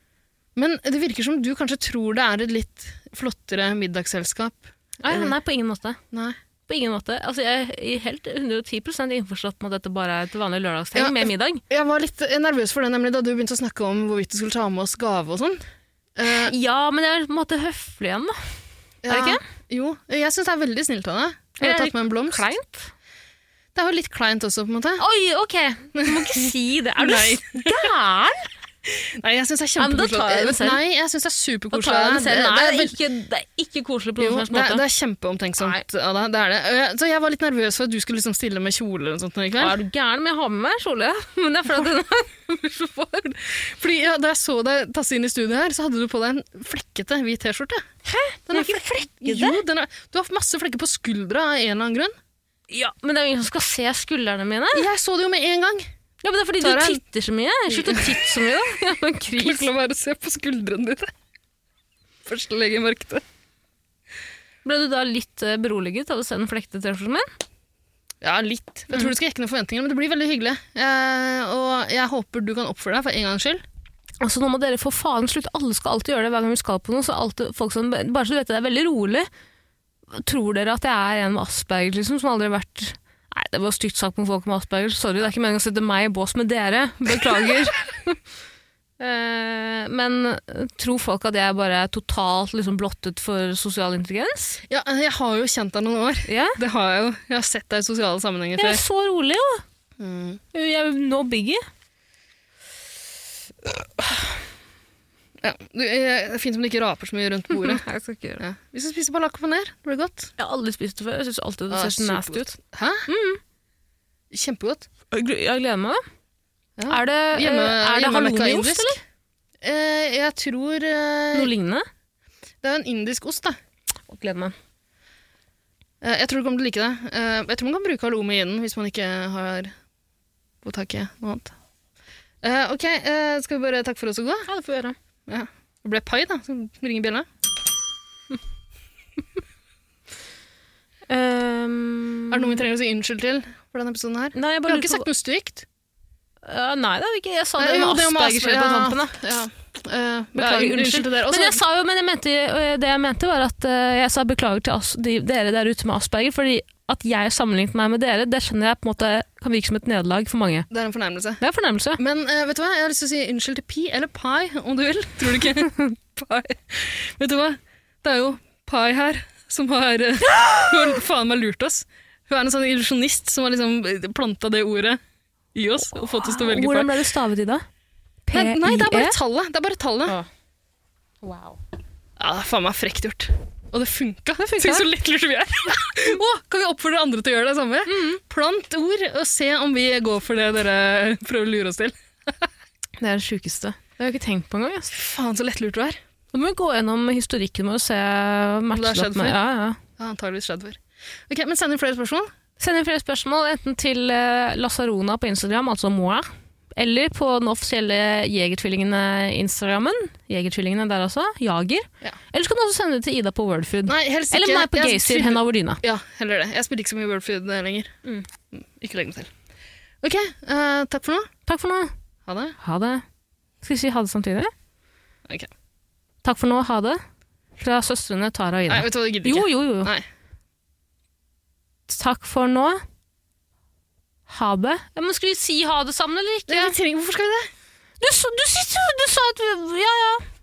Men det virker som du kanskje tror det er et litt flottere middagsselskap. Nei, nei, på ingen måte. Nei. På ingen måte. Altså, jeg er helt 110 innforstått med at dette bare er et vanlig lørdagstegn Ja. med middag. Jeg var litt eh, nervøs for det nemlig da du begynte å snakke om hvorvidt du skulle ta med oss gave og sånn. Eh, Ja, men jeg er på en måte høflig igjen, da. Er det ja. Jo, jeg syns det er veldig snilt av deg. Jeg Er har det tatt med en blomst. Kleint. Det er jo litt kleint også, på en måte. Oi, ok! Du må ikke si det. Er du Nei. gæren? Nei, jeg syns det er Ja, men da tar jeg det kjempekoselig. selv. Nei, jeg syns det er Da tar jeg superkoselig. den selv. Nei, det, vel- er ikke, det er ikke koselig på Jo, noen det, som helst måte. er- det er kjempeomtenksomt av deg. Det er det. Og jeg- Så jeg var litt nervøs for at du skulle liksom stille med kjole eller noe sånt nå i Ja, kveld. Er du gæren? Men jeg har med meg kjole. Men det er fordi at den er så for. Fordi ja, Da jeg så deg tasse inn i studio her, så hadde du på deg en flekkete hvit T-skjorte. Hæ? Den Den er er ikke flekkete? Jo, den er, du har masse flekker på skuldra av en eller annen grunn. Ja, men det er jo ingen som skal se skuldrene mine. Jeg så det jo med en gang. Ja, men det er fordi Tara- du titter så mye. Slutt å titte så mye, da. Jeg har en kris. la være å se på skuldrene dine. Først legger jeg merke til. Ble du da litt eh, beroliget av å se den flekte T-skjorten min? Ja, litt. Jeg tror du skal jekke noen forventninger, men det blir veldig hyggelig. Eh, og jeg håper du kan oppføre deg for en gangs skyld. Altså, nå må dere for faen slutte. Alle skal alltid gjøre det hver gang vi skal på noe. Så alltid, folk som, bare så du vet det, det er veldig rolig. Tror dere at jeg er en med Asperger, liksom, som aldri har vært Nei, det var stygt sagt mot folk med Asperger. Sorry, det er ikke meningen å sette meg i bås med dere. Beklager. Eh, men tror folk at jeg bare er totalt liksom, blottet for sosial intelligens? Ja, eh, jeg har jo kjent deg noen år. Ja? Det har jeg jo. Jeg har sett deg i sosiale sammenhenger Jeg er før. så rolig, jo. Mm. Jeg er no biggie. Ja, du, eh, det er fint om du ikke raper så mye rundt bordet. Jeg skal ikke gjøre Ja. Vi skal spise balakkopaner. Det blir godt. Jeg har aldri spist det før. Jeg syns alltid det Ah, ser så nasty ut. supergodt. Hæ? Kjempegodt. Jeg gl- jeg gleder meg. Ja. Er det, eh, Hjemme, er det hjemmelekka halloumiost, indisk? eller? Eh, jeg tror eh, Noe lignende? Det er en indisk ost, da. Jeg Gleder meg. Eh, jeg tror du kommer til å like det. Eh, jeg tror man kan bruke halloumi i den hvis man ikke har på taket noe annet. Eh, ok, eh, skal vi bare takke for oss og gå? Ja, det får vi gjøre. Ja. Det ble pai, da. Skal vi ringe bjella? Ehm, Er det noe vi trenger å si unnskyld til for denne episoden her? Nei, jeg Vi bare har ikke lurer på sagt noe stygt. Ja, Nei, det er ikke Jeg sa Nei, det jo, med det med Asperger-skjell på Asperger, tampen. da. Ja. Ja, Eh, beklager. unnskyld til dere. Også, men jeg sa jo, men jeg mente, øh, det jeg mente, var at øh, jeg sa beklager til as de, dere der ute med Asperger, fordi at jeg sammenlignet meg med dere, det skjønner jeg på en måte kan virke som et nederlag for mange. Det er en fornærmelse. Det er en fornærmelse. Men eh, vet du hva? Jeg har lyst til å si unnskyld til pi, eller pai, om du vil. Tror du ikke? pai. Vet du hva? Det er jo pai her som har eh, Hun har faen meg lurt oss. Hun er en sånn illusjonist som har liksom planta det ordet i oss og fått oss til å velge Hvordan pai. ble det stavet i da? Nei, nei, det P-I-E? er bare tallet. Det er bare tallet. Ja. Wow. Ja, det er faen meg frekt gjort. Og det funka. Det funka. Tenk så lettlurte vi er. Å, kan vi oppfordre andre til å gjøre det samme? Mm. Plant ord, og se om vi går for det dere prøver å lure oss til. Det er det sjukeste. Det har jeg ikke tenkt på engang. ass. Faen, så lettlurt du er. Da må vi gå gjennom historikken vår og se matche det har det opp skjedd med. før? Ja, ja. Det har antageligvis skjedd før. Ok, men Send inn flere spørsmål. Send inn flere spørsmål, enten til eh, Lasarona på Instagram, altså moi, eller på den offisielle Jegertvillingene-instagrammen. Jegertvillingene der altså. Jager. Ja. Eller så kan du også sende det til Ida på Worldfood. Nei, helst Eller ikke. meg på Jeg Gaysir, spiller- henne over dyna. Ja, heller det. Jeg spiller ikke så mye Worldfood lenger. Mm. Mm, Ikke legg meg til. Ok, eh, takk for nå. Takk for nå. Ha det. Ha det. Skal vi si ha det samtidig? Ok. Takk for nå, ha det. Fra søstrene Tara og Nei, Ida. vet du hva, det gidder jo, ikke. jo, jo. Nei. Takk for nå. Ha det. Ja, men skal vi si ha det sammen, eller ikke? Nei, vi trenger, hvorfor skal vi det? Du, s- du, s- du sa at vi, Ja, ja.